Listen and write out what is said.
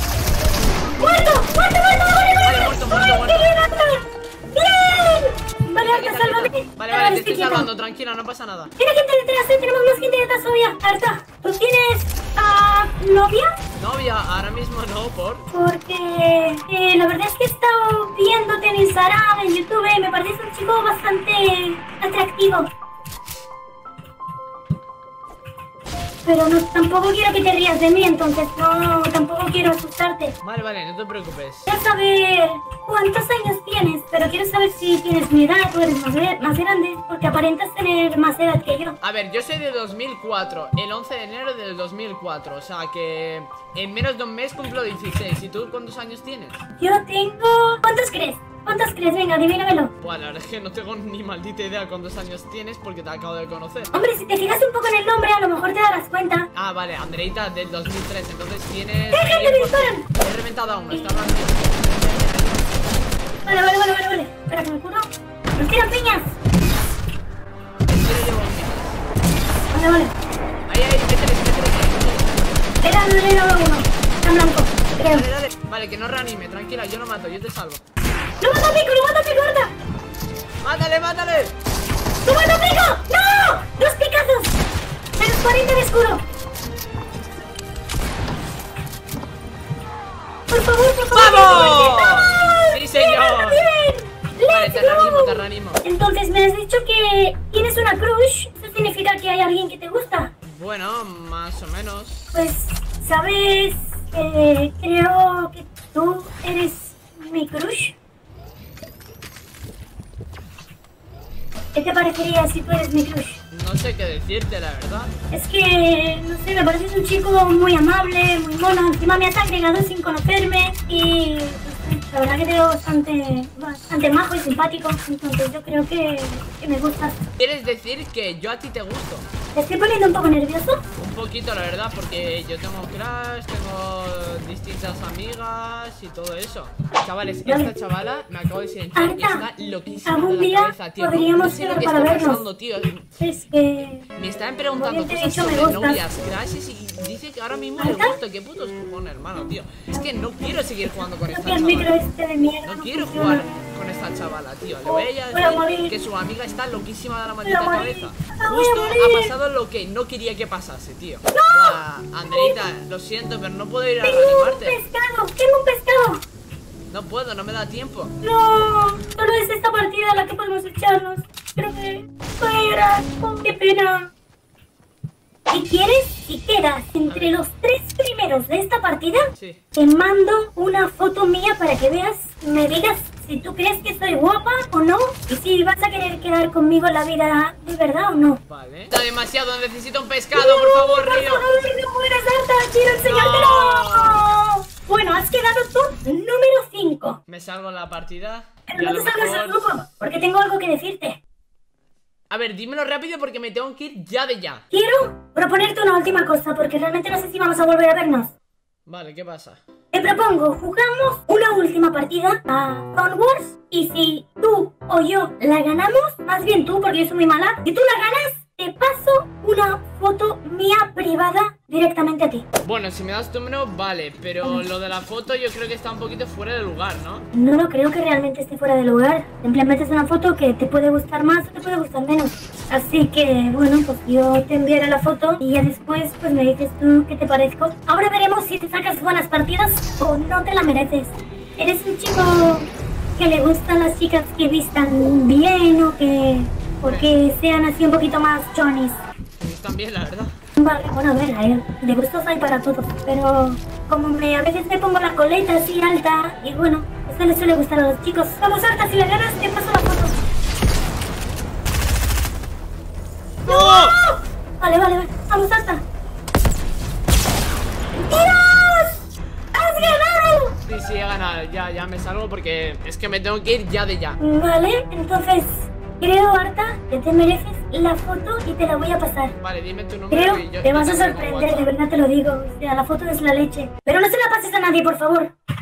salvando, tranquila, no pasa nada. Tiene gente detrás, ¿eh? tenemos más gente detrás todavía. Arta, ¿tú tienes uh, novia? Novia, ahora mismo no, ¿por? Porque eh, la verdad es que he estado viéndote en Instagram, en YouTube, y me pareces un chico bastante atractivo. Pero no, tampoco quiero que te rías de mí, entonces no, tampoco quiero asustarte. Vale, vale, no te preocupes. Quiero saber cuántos años tienes, pero quiero saber si tienes mi edad o eres más, más grande, porque aparentas tener más edad que yo. A ver, yo soy de 2004, el 11 de enero del 2004, o sea que en menos de un mes cumplo 16. ¿Y tú cuántos años tienes? Yo tengo... ¿Cuántos crees? ¿Cuántos crees? Venga, adivínamelo. Bueno, la verdad es que no tengo ni maldita idea cuántos años tienes porque te acabo de conocer. Hombre, si te fijas un poco en el nombre, a lo mejor te darás cuenta. Ah, vale, Andreita del 2003, entonces tienes... ¡Déjate de disparan! He reventado a uno, está hablando. Vale, vale, vale, vale, vale. Espera, que me curo. ¡Nos tiran piñas! Vale, vale. Ahí, ahí, métele, métele. Era, era, era uno. Está en blanco, creo. Dale, dale. Vale, que no reanime, tranquila, yo lo mato, yo te salvo. ¡Lo mata Pico! ¡Lo mata Pico, Arta! ¡Mátale, mátale! ¡Lo mata Pico! ¡No! ¡Dos picazos! ¡Menos 40 de escudo! ¡Por favor, por favor! ¡Vamos! ¡Sí, señor! Vale, te reanimo, te reanimo. Entonces me has dicho que tienes una crush. ¿Eso significa que hay alguien que te gusta? Bueno, más o menos. Pues, ¿sabes? Eh, creo que tú eres mi crush. ¿Qué te parecería si tú eres mi crush? No sé qué decirte, la verdad. Es que, no sé, me pareces un chico muy amable, muy mono. Encima me has agregado sin conocerme y la verdad que te veo bastante, bastante majo y simpático. Entonces yo creo que, que me gustas. ¿Quieres decir que yo a ti te gusto? ¿Te estoy poniendo un poco nervioso? Un poquito, la verdad, porque yo tengo crush, tengo distintas amigas y todo eso. Chavales, esta chavala me acabo de silenciar y está loquísima algún de la día cabeza, tío. No sé para vernos. pasando. Es que... Me estaban preguntando cosas dicho, sobre novias, crashes y dice que ahora mismo le gusta. ¿Qué putos cojones, hermano, tío? Es que no quiero seguir jugando con esta chavala. este. No quiero jugar con esta chavala, tío. Le voy a decir que su amiga está loquísima de la maldita cabeza. Voy a Justo ha pasado lo que no quería que pasase, tío. Buah, Andreita, lo siento, pero no puedo ir a Tengo un reanimarte. pescado, tengo un pescado. No puedo, no me da tiempo. No, solo es esta partida la que podemos echarnos. Creo que voy a llorar. Oh, qué pena. Si quieres, si quedas entre los tres primeros de esta partida, Sí. te mando una foto mía para que veas, me digas si tú crees que soy guapa o no, y si vas a querer quedar conmigo en la vida de verdad o no. Vale. Está demasiado, necesito un pescado, por favor, por Río. favor, no mueras, Arta, quiero enseñártelo. Bueno, has quedado tú número 5. Me salgo en la partida. Pero no te salgas del grupo, porque tengo algo que decirte. A ver, dímelo rápido porque me tengo que ir ya de ya. Quiero proponerte una última cosa, porque realmente no sé si vamos a volver a vernos. Vale, ¿qué pasa? Te propongo, jugamos una última partida a Phone Wars y si tú o yo la ganamos, más bien tú porque yo soy muy mala, si tú la ganas, te paso una foto mía privada directamente a ti. Bueno, si me das tu número, vale, pero lo de la foto yo creo que está un poquito fuera de lugar, ¿no? No lo creo que realmente esté fuera de lugar. Simplemente es una foto que te puede gustar más o te puede gustar menos. Así que, bueno, pues yo te enviaré la foto y ya después pues me dices tú qué te parezco. Ahora veremos si te sacas buenas partidas o no te la mereces. Eres un chico que le gustan las chicas que vistan bien o que... o que sean así un poquito más chonis. Están bien, la verdad. Vale, bueno, a ver, a ver, de gustos hay para todos, pero como me, a veces me pongo la coleta así alta, y bueno, eso le suele gustar a los chicos. Vamos, Arta, si la ganas, te paso la foto. ¡No! Vale, vale, vale, vamos, Arta. ¡Dios! ¡Has ganado! Sí, sí, he ganado. Ya, ya me salgo porque es que me tengo que ir ya de ya. Vale, entonces, creo, Arta, que te mereces la foto y te la voy a pasar. Vale, dime tu número Creo y yo. te yo vas a sorprender, de verdad te lo digo. O sea, la foto es la leche. Pero no se la pases a nadie, por favor.